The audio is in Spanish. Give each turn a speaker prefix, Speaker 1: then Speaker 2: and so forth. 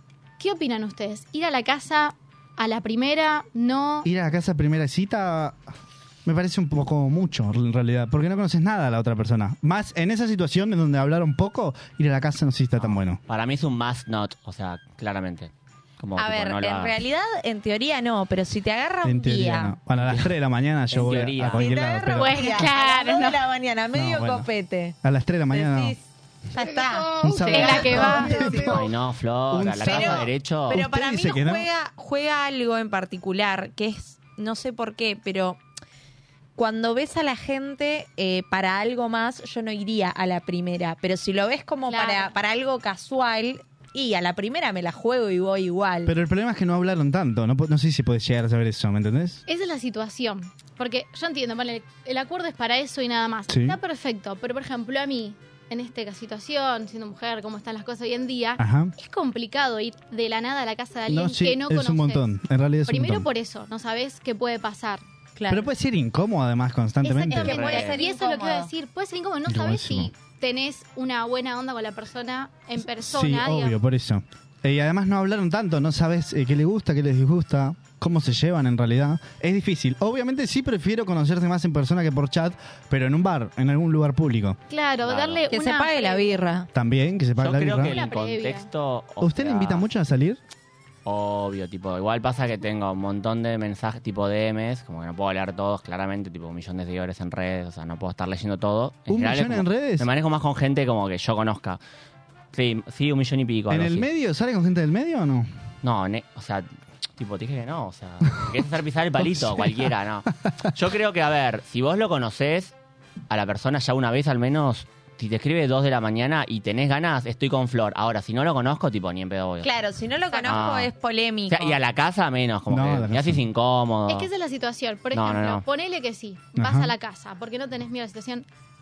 Speaker 1: ¿Qué opinan ustedes? ¿Ir a la casa a la primera? ¿No?
Speaker 2: Ir a la casa primera cita me parece un poco mucho, en realidad, porque no conoces nada a la otra persona. Más en esa situación en donde hablaron poco, ir a la casa no sé si está tan bueno.
Speaker 3: Para mí es un must not, o sea, claramente. Como,
Speaker 4: A
Speaker 3: tipo,
Speaker 4: ver,
Speaker 3: no lo
Speaker 4: en
Speaker 3: hagas.
Speaker 4: realidad, en teoría no, pero si te agarra
Speaker 2: En
Speaker 4: un
Speaker 2: teoría,
Speaker 4: día.
Speaker 2: no. Bueno, a las 3 de la mañana yo
Speaker 3: En
Speaker 2: voy a-
Speaker 3: teoría.
Speaker 2: a, cualquier lado. pero-
Speaker 4: Bueno, a las dos de la mañana, medio
Speaker 2: No, bueno.
Speaker 4: copete.
Speaker 2: a las 3 de la mañana no.
Speaker 4: Ya está.
Speaker 2: Un sábado. Es la que va.
Speaker 3: Ay, no, Flor,
Speaker 2: Un
Speaker 3: a la
Speaker 2: sábado.
Speaker 3: casa derecho.
Speaker 4: Pero para mí
Speaker 2: dice
Speaker 4: no
Speaker 2: que no.
Speaker 4: juega, juega algo en particular, que es, no sé por qué, pero cuando ves a la gente eh, para algo más, yo no iría a la primera. Pero si lo ves como para, para algo casual, y a la primera me la juego y voy igual.
Speaker 2: Pero el problema es que no hablaron tanto. No, po- no sé si podés llegar a saber eso, ¿me entendés?
Speaker 1: Esa es la situación. Porque yo entiendo, vale, el acuerdo es para eso y nada más.
Speaker 2: Sí.
Speaker 1: Está perfecto, pero por ejemplo a mí, en esta situación, siendo mujer, cómo están las cosas hoy en día,
Speaker 2: Ajá.
Speaker 1: es complicado ir de la nada a la casa de alguien
Speaker 2: Ah. No, sí,
Speaker 1: que no
Speaker 2: es
Speaker 1: conoces.
Speaker 2: un montón. En realidad es
Speaker 1: Primero
Speaker 2: un montón.
Speaker 1: por eso, no sabes qué puede pasar.
Speaker 2: Pero puede ser incómodo además constantemente.
Speaker 1: Exactamente. y eso es lo que iba a
Speaker 5: incómodo.
Speaker 1: decir. Puede ser incómodo, no
Speaker 2: Pero
Speaker 1: sabes si
Speaker 2: buenísimo.
Speaker 1: tenés una buena onda con la persona en persona.
Speaker 2: Sí,
Speaker 1: digamos.
Speaker 2: obvio, por eso. Eh, Y además no hablaron tanto, no sabes eh, qué les gusta, qué les disgusta, cómo se llevan en realidad. Es difícil. Obviamente sí prefiero conocerse más en persona que por chat, pero en un bar, en algún lugar público.
Speaker 1: Claro, darle
Speaker 4: Que
Speaker 1: una...
Speaker 4: se pague la birra.
Speaker 2: También, que se pague
Speaker 3: Yo
Speaker 2: la
Speaker 3: creo
Speaker 2: birra.
Speaker 3: que el contexto. o
Speaker 2: ¿Usted le
Speaker 3: sea,
Speaker 2: invita mucho a salir?
Speaker 3: Obvio, tipo, igual pasa que tengo un montón de mensajes tipo DMs, como que no puedo leer todos, claramente, tipo un millón de seguidores en redes, o sea, no puedo estar leyendo todo.
Speaker 2: ¿Un
Speaker 3: general es
Speaker 2: millón en
Speaker 3: como-
Speaker 2: redes?
Speaker 3: Me manejo más con gente como que yo conozca. Sí, sí un millón y pico.
Speaker 2: ¿En
Speaker 3: algo
Speaker 2: el
Speaker 3: así.
Speaker 2: medio? ¿Sale con gente del medio o no?
Speaker 3: No, ne- o sea, tipo, te dije que no, o sea, querés hacer pisar el palito,
Speaker 2: O sea.
Speaker 3: cualquiera, no. Yo creo que, a ver, si vos lo conocés a la persona ya una vez al menos, si te escribe dos de la mañana y tenés ganas, estoy con Flor. Ahora, si no lo conozco, tipo, ni en pedo voy.
Speaker 4: Claro, si no lo conozco
Speaker 3: Ah.
Speaker 4: es
Speaker 3: O
Speaker 4: polémico.
Speaker 3: sea, y a la casa menos, como
Speaker 2: No, a la
Speaker 3: que me haces incómodo.
Speaker 1: Es que esa es la situación. Por
Speaker 3: Ah. No,
Speaker 1: ejemplo,
Speaker 3: no, no.
Speaker 1: ponele que sí, vas
Speaker 3: Ajá.
Speaker 1: a la casa porque no tenés miedo a la situación.